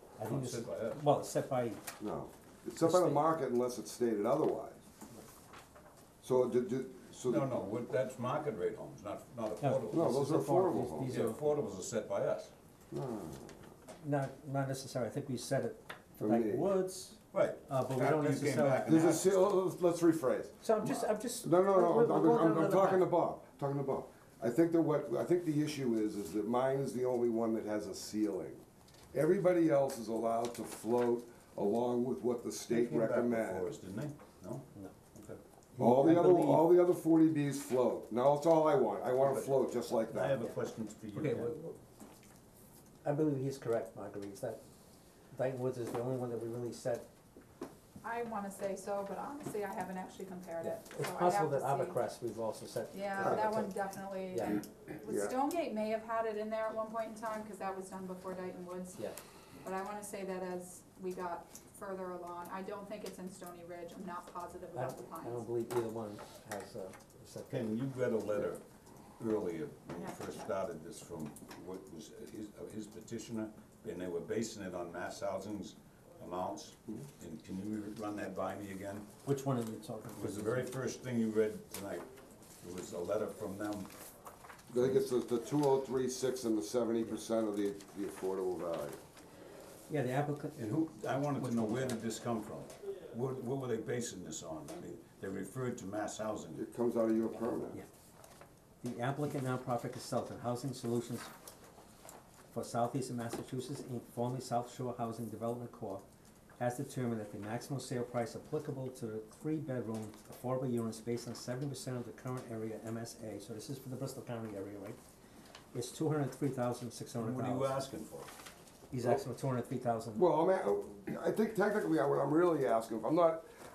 I think this, Set by us. well, it's set by, No, it's set by the State. market unless it's stated otherwise. So did, did, so. No, no, what- that's market rate homes, not, not affordables. No, This those is are affordable. affordable These- homes. these- Yeah, affordables are set by us. not, not necessarily, I think we set it for For like me. woods, Right. uh, but we After don't you came necessarily. back and There's a asked us. sale, oh, let's rephrase. So I'm just, I'm just. No, no, we're- no, we're- I'm, we're I'm- going I'm, down I'm the talking to path. Bob, talking to Bob. I think that what, I think the issue is, is that mine is the only one that has a ceiling. Everybody else is allowed to float along with what the They state came back before us, recommends. didn't they? No? No. Okay. All I the other, believe- all the other forty Bs float. Now, that's all I want. I wanna But- float just like I that. have a question for you, Okay, Ken. well, I believe he's correct, Marguerite, that Dyton Woods is the only one that we really set. I wanna say so, but honestly, I haven't actually compared it, so It's I have possible to that see. Abercrest we've also set. Yeah, that one definitely, Yeah. and Yeah. with Stonegate may have had it in there at one point in time, cause that was done before Dighton Woods. Yeah, But I wanna say that as we got further along, I don't think it's in Stony Ridge, I'm not positive I, about the I don't pines. believe either one has, uh, set that. Ken, you read a letter earlier when Yeah. we first started this from what was his, uh, his petitioner, and they were basing it on mass housing's amounts. Mm-hmm. And can you run that by me again? Which one are you talking It about? was the very first thing you read tonight. It was a letter from them. I think it's the, the two oh three six and the seventy percent of the, the affordable value. Yeah, the applicant, And who, I wanted to know, where did this come from? What, what were they basing this on? I mean, They referred to mass housing. It comes out of your permit. yeah. The applicant nonprofit consultant, Housing Solutions for Southeastern Massachusetts, Inc., formerly South Shore Housing Development Corp., has determined that the maximum sale price applicable to the three-bedroom affordable units based on seventy percent of the current area MSA, so this is for the Bristol County area, right? Is two hundred and three thousand six hundred What are you dollars. asking for? He's asking for two hundred and three thousand. Well, I'm, a- I think technically I- what I'm really asking, if I'm not,